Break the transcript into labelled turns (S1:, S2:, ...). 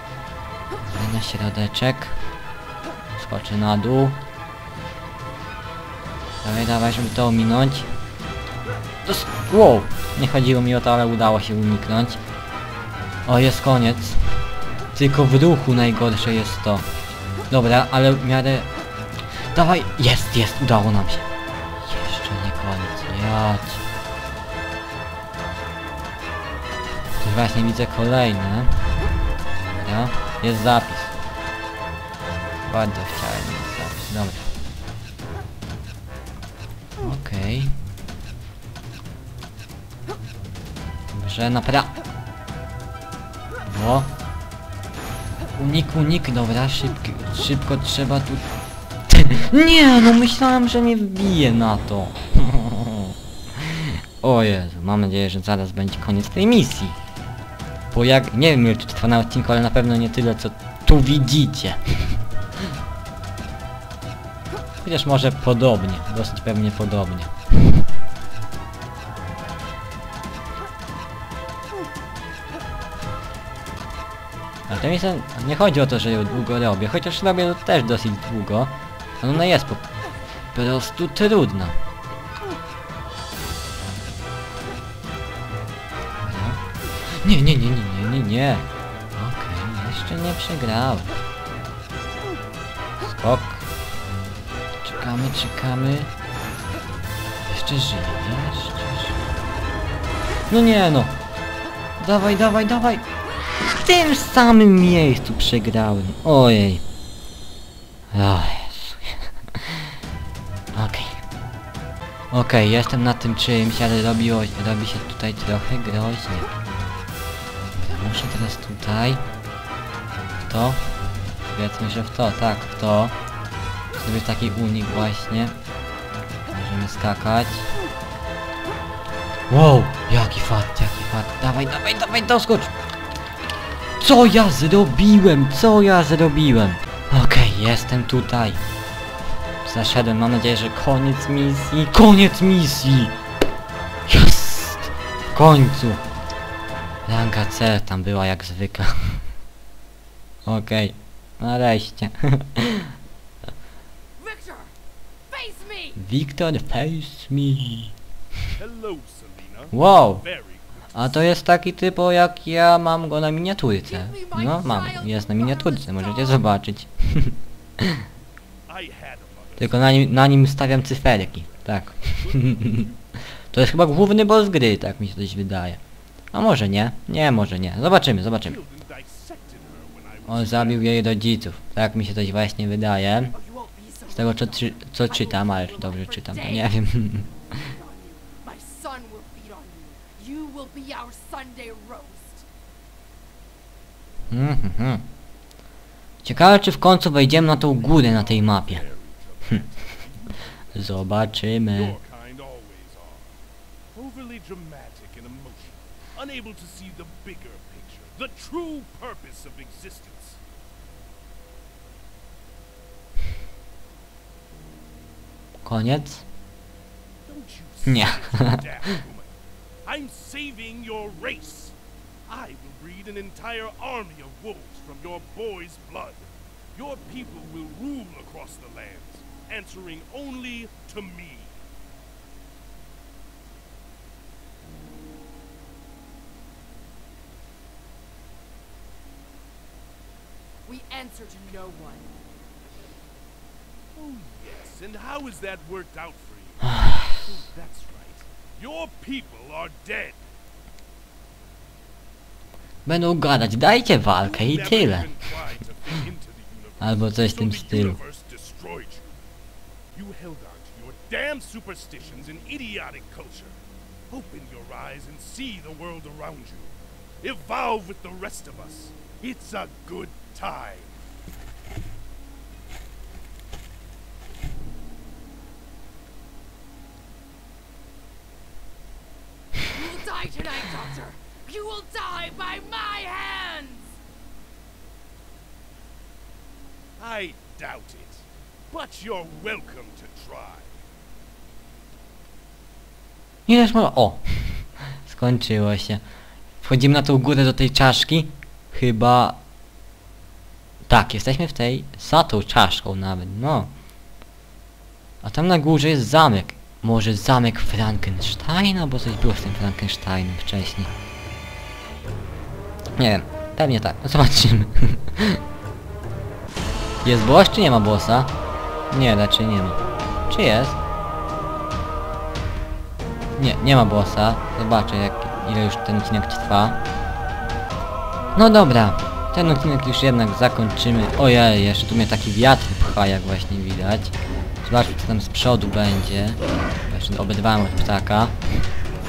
S1: Na środeczek. Skoczę na dół. Dawaj, dawaj, żeby to ominąć. Dos wow! Nie chodziło mi o to, ale udało się uniknąć. O, jest koniec. Tylko w ruchu najgorsze jest to. Dobra, ale w miarę... Dawaj! Jest, jest! Udało nam się. Tu właśnie widzę kolejne. Dobra. Jest zapis. Bardzo chciałem mieć zapis. Dobra. Okej. Dobrze, napra... Unik, unik, dobra, szybki, szybko trzeba tu... Nie, no myślałem, że mnie wbije na to. O Jezu, mam nadzieję, że zaraz będzie koniec tej misji. Bo jak, nie wiem tu trwa na odcinku, ale na pewno nie tyle, co tu widzicie. Chociaż może podobnie, dosyć pewnie podobnie. Ale to mi się nie chodzi o to, że ją długo robię, chociaż robię to też dosyć długo. Ona jest po prostu trudna. Nie, nie, nie, nie, nie, nie, nie. Okej, jeszcze nie przegrałem. Skok. Czekamy, czekamy. Jeszcze żyje, jeszcze żyje. No nie no. Dawaj, dawaj, dawaj. W tym samym miejscu przegrałem. Ojej. O Jezu. Okej. Okej, jestem na tym czymś, ale robiło, robi się tutaj trochę groźnie. Teraz tutaj. W to. Powiedzmy, że w to, tak, w to. Zrobić taki unik właśnie. Możemy skakać. Wow, jaki fat, jaki fat. Dawaj, dawaj, dawaj, doskocz! Co ja zrobiłem? Co ja zrobiłem? Okej, jestem tutaj. Zaszedłem, mam nadzieję, że koniec misji. Koniec misji! Jest! W końcu! Ranga C tam była jak zwykle. Okej, nareszcie.
S2: Victor, face me!
S1: Wiktor face me.
S3: Hello.
S1: Wow! A to jest taki typo jak ja mam go na miniaturce. No mam, jest na miniaturce, możecie zobaczyć. Tylko na nim, na nim stawiam cyferki, tak. to jest chyba główny boss gry, tak mi się coś wydaje. A może nie? Nie, może nie. Zobaczymy, zobaczymy. On zabił jej rodziców, tak mi się coś właśnie wydaje. Z tego co, co czytam, ale dobrze czytam, to nie wiem. Ciekawe czy w końcu wejdziemy na tą górę na tej mapie. Zobaczymy.
S3: Unable to see the bigger picture, the true purpose of existence.
S1: Koniec?
S3: Don't you
S1: Nie.
S3: see it, daft woman? I'm saving your race. I will breed an entire army of wolves from your boy's blood. Your people will rule across the lands, answering only to me.
S2: Answer to no one.
S3: Oh, yes. And how has that worked out for you? oh, that's right. Your people are dead.
S1: Będą gadać, dajcie walkę i
S3: Never
S1: tyle.
S3: even tried to fit into the universe,
S1: Albo coś w tym stylu.
S3: you. You held on to your damn superstitions and idiotic culture. Open your eyes and see the world around you. Evolve with the rest of us. It's a good time.
S2: Die tonight, Doctor. You will die by my hands.
S3: I doubt it. But you're welcome to try.
S1: Ileż ma... O! Skończyło się. Wchodzimy na tą górę do tej czaszki. Chyba... Tak, jesteśmy w tej... Za tą czaszką nawet, no. A tam na górze jest zamek. Może zamek Frankensteina, bo coś było z tym Frankensteinem wcześniej. Nie wiem, pewnie tak, no zobaczymy. jest boss czy nie ma bossa? Nie, raczej nie ma. Czy jest? Nie, nie ma bossa. Zobaczę jak ile już ten odcinek trwa. No dobra, ten odcinek już jednak zakończymy. Ojej, jeszcze tu mnie taki wiatr pcha, jak właśnie widać. Zobaczmy co tam z przodu będzie. Jeszcze obydwałem od ptaka.